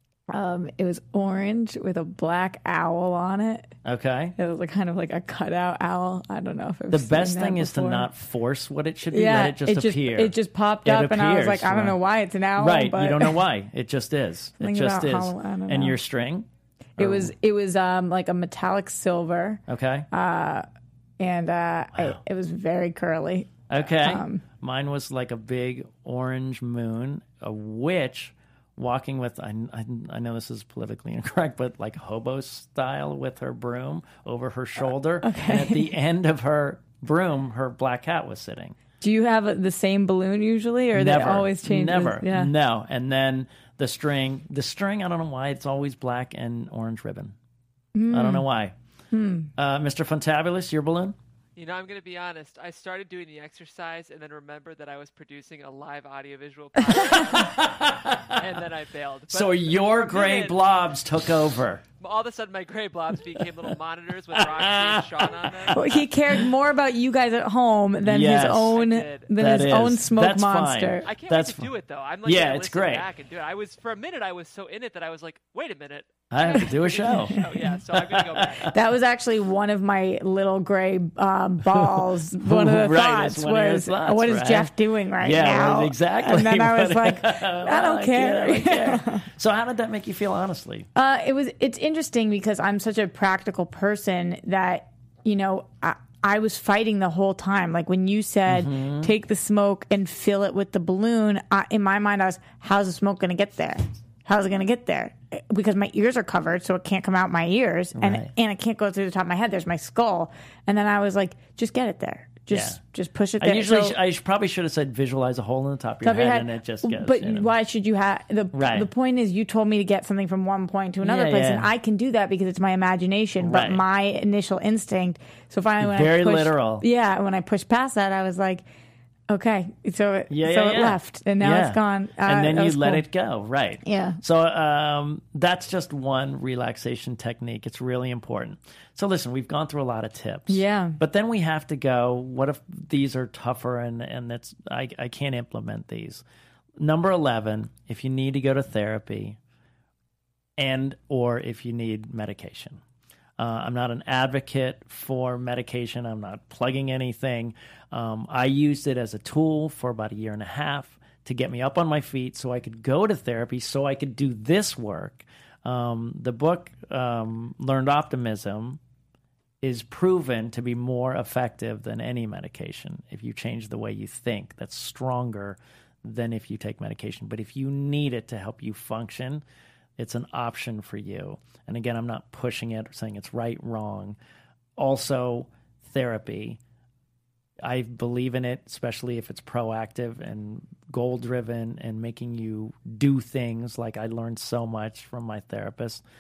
Um, it was orange with a black owl on it. Okay. It was like kind of like a cutout owl. I don't know if I've The best thing is to before. not force what it should be. Yeah, Let it just appear. It just popped It up, and I was like, I don't know why it's an owl. right. but You don't know why. It just is. It just is. how- I don't and know. your string? It was it was um like a metallic silver, Okay. Uh, and uh, it, it was very curly. Okay. Um, Mine was like a big orange moon, a witch walking with, I, I, I know this is politically incorrect, but like hobo style with her broom over her shoulder. And at the end of her broom, her black cat was sitting. Do you have the same balloon usually, or Never. they always change? Never. Yeah. No. And then the string, the string, I don't know why, it's always black and orange ribbon. I Hmm. don't know why. Uh, Mr. Funtabulous, your balloon? You know, I'm going to be honest. I started doing the exercise and then remembered that I was producing a live audiovisual podcast, and then I failed. But so your gray minute, blobs took over. All of a sudden, my gray blobs became little monitors with Roxy and Sean on them. Well, he cared more about you guys at home than Yes. his own than That his is. own smoke That's fine. monster. I can't That's wait to fun. do it though. I'm like, Yeah, gonna it's great. Back and do it. I was for a minute. I was so in it that I was like, wait a minute. I have to do a show. Oh yeah, so I'm gonna go back. That was actually one of my little gray um, balls. One of the Right, thoughts one was, thoughts, "What is right? Jeff doing right Yeah, now?" right, exactly. And then I was What- like, "I don't care." I don't care. so how did that make you feel, honestly? Uh, it was. It's interesting because I'm such a practical person that you know I, I was fighting the whole time. Like when you said Mm-hmm. take the smoke and fill it with the balloon, I, in my mind I was, how's the smoke going to get there? How's it going to get there? Because my ears are covered, so it can't come out my ears, Right. and and it can't go through the top of my head. There's my skull, and then I was like, just get it there. Just Yeah. just push it I there. usually So- sh- I sh- probably should have said visualize a hole in the top of your, top of your head, and it just goes. But you know. why should you have the Right. the point is you told me to get something from one point to another Yeah, place, yeah. and I can do that because it's my imagination. Right. But my initial instinct. So finally, when Very I pushed, literal. Yeah, when I pushed past that, I was like, okay, so it Yeah, so yeah, it yeah. left, and now it's gone. Uh, and then you let cool. it go, right? Yeah. So um, that's just one relaxation technique. It's really important. So listen, we've gone through a lot of tips. Yeah. But then we have to go. What if these are tougher and and that's I I can't implement these. Number eleven, if you need to go to therapy, and or if you need medication. Uh, I'm not an advocate for medication. I'm not plugging anything. Um, I used it as a tool for about a year and a half to get me up on my feet so I could go to therapy, so I could do this work. Um, the book, um, Learned Optimism, is proven to be more effective than any medication if you change the way you think. That's stronger than if you take medication. But if you need it to help you function, it's an option for you. And again, I'm not pushing it or saying it's right, wrong. Also, therapy. I believe in it, especially if it's proactive and goal driven and making you do things like I learned so much from my therapist.